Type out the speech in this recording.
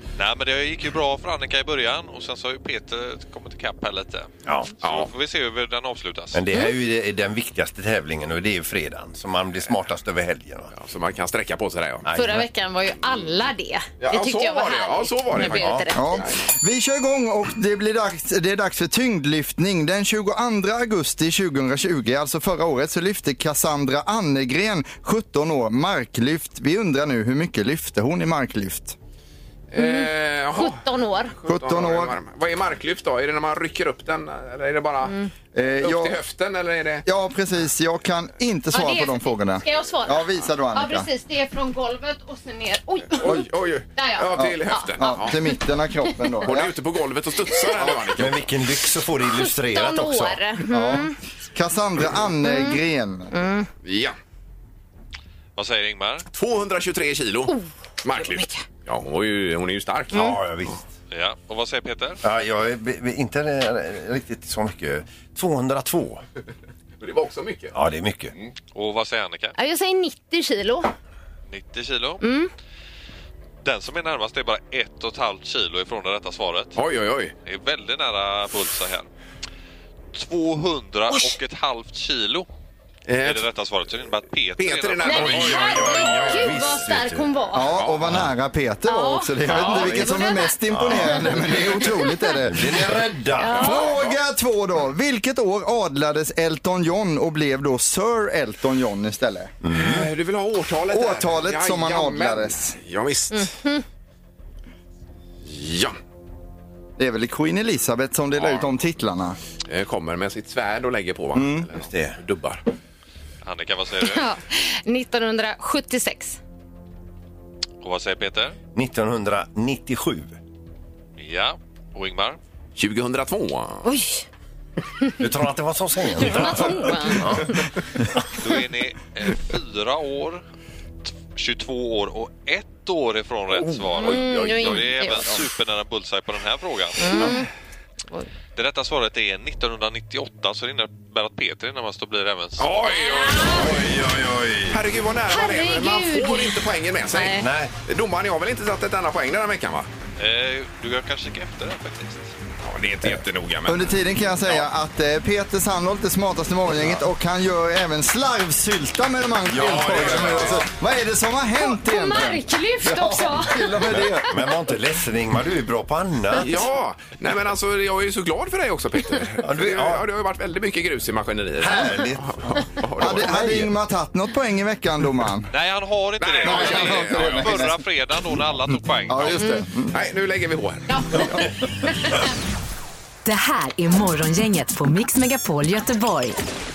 Nej, men det gick ju bra för Annika i början och sen så har ju Peter kommit ikapp här lite. Ja. Så då får vi se hur den avslutas. Men det här är ju det- den viktigaste tävlingen och det är ju fredagen. Så man blir smartast över helgen. Va? Ja, så man kan sträcka på sig där ja. Förra veckan var ju alla det. Ja, Det tyckte så jag var var det. Ja, härligt. så var det Nu blev faktiskt. inte rätt. Ja. Vi kör igång och det, blir dags, det är dags för tyngdlyftning. Den 22 augusti 2020, alltså förra året, så lyfte Cassandra Annegren, 17 år, marklyft. Vi undrar nu hur mycket lyfte hon i marklyft? Eh, jaha. 17 år. 17 år. Vad är marklyft då? Är det när man rycker upp den eller är det bara Eh, upp jag- till höften eller är det? Ja, precis. Jag kan inte svara Ja, det är- på de frågorna. Ska jag svara? Ja, visa då Annika. Ja, precis. Det är från golvet och sen ner. Oj! Oj, oj, oj. Där, ja. Ja, till Ja. höften. Ja, till mitten av kroppen då. Hon är ute på golvet och studsar här nu Annika. Men vilken lyx att få det illustrerat 17 också. år. Cassandra Mm. Annegren. Ja. Vad säger Ingmar? 223 kilo Oh, marklyft. Ja, hon, var ju, hon är ju stark. Mm. Ja, ja, visst. Ja. Och vad säger Peter? Ja, jag är b- b- inte eh, riktigt så mycket. 202. Men Det var också mycket. Ja, det är mycket. Och vad säger Annika? Ja, jag säger 90 kilo. 90 kilo. Den som är närmast är bara ett och ett halvt kilo ifrån det rätta svaret. Oj, oj, oj. Det är väldigt nära pulsen här. 200 och ett halvt kilo är det rätta svaret. Så det innebär att Eh, Peter, Peter är Nej, närmast. men Oj, oj, herregud vad Visst, stark vet du. hon var. Ja, och vad nära Peter var Ja. också. Det- Jag vet inte vilket det- som är mest imponerande, men det är otroligt. Är det. Blir ni rädda? Fråga två då. Vilket år adlades Elton John och blev då Sir Elton John istället? oj. Eh, Du vill ha årtalet där. Årtalet som han adlades. Ja, visst. Mhm. Ja, Det är väl Queen Elizabeth som delar ut de titlarna. Eh, kommer med sitt svärd och lägger på va? Eller något. det. Dubbar. Annika, vad säger du? Ja. 1976. Och vad säger Peter? 1997. Ja. Och Ingmar? 2002. Oj! Du tror att det var så sent? vad tror jag? Då är ni eh, fyra år, t- 22 år och ett år Oh. ifrån rätt svar. Mm, oj, oj. Och det är Oj, även oj. supernära bullseye på den här frågan. Mm. Oj. Det rätta svaret är 1998 så det innebär att Peter är närmast och blir även Oj, oj, oj, oj, oj. Herregud vad nära man är. Man Herregud. får inte poängen med sig. Nej. Nej. Domaren, jag har väl inte satt ett enda poäng den här veckan va? Eh, du kan kanske kika efter den faktiskt. Ja, det är inte jättenoga men... Under tiden kan jag säga att eh, Peter Sandholt är smartast i morgongänget och han gör även slarvsylta med de andra Ja, det gör deltagarna. han. Alltså, Vad är det som har hänt På egentligen? marklyft också! Till och med det. Men var inte ledsen Ingmar, du är bra på annat. Ja, nej men alltså jag är ju så glad för dig också Peter. Ja, du- ja. ja, det har ju varit väldigt mycket grus i maskineriet. Härligt. Ja, det har Hade, det. hade Ingmar tagit något poäng i veckan, domaren? Nej, han har inte Nej, det. nej, han har inte det, nej. Förra fredagen då när alla tog poäng. Ja, just det. Nej, nu lägger vi på här. Det här är morgongänget på Mix Megapol Göteborg.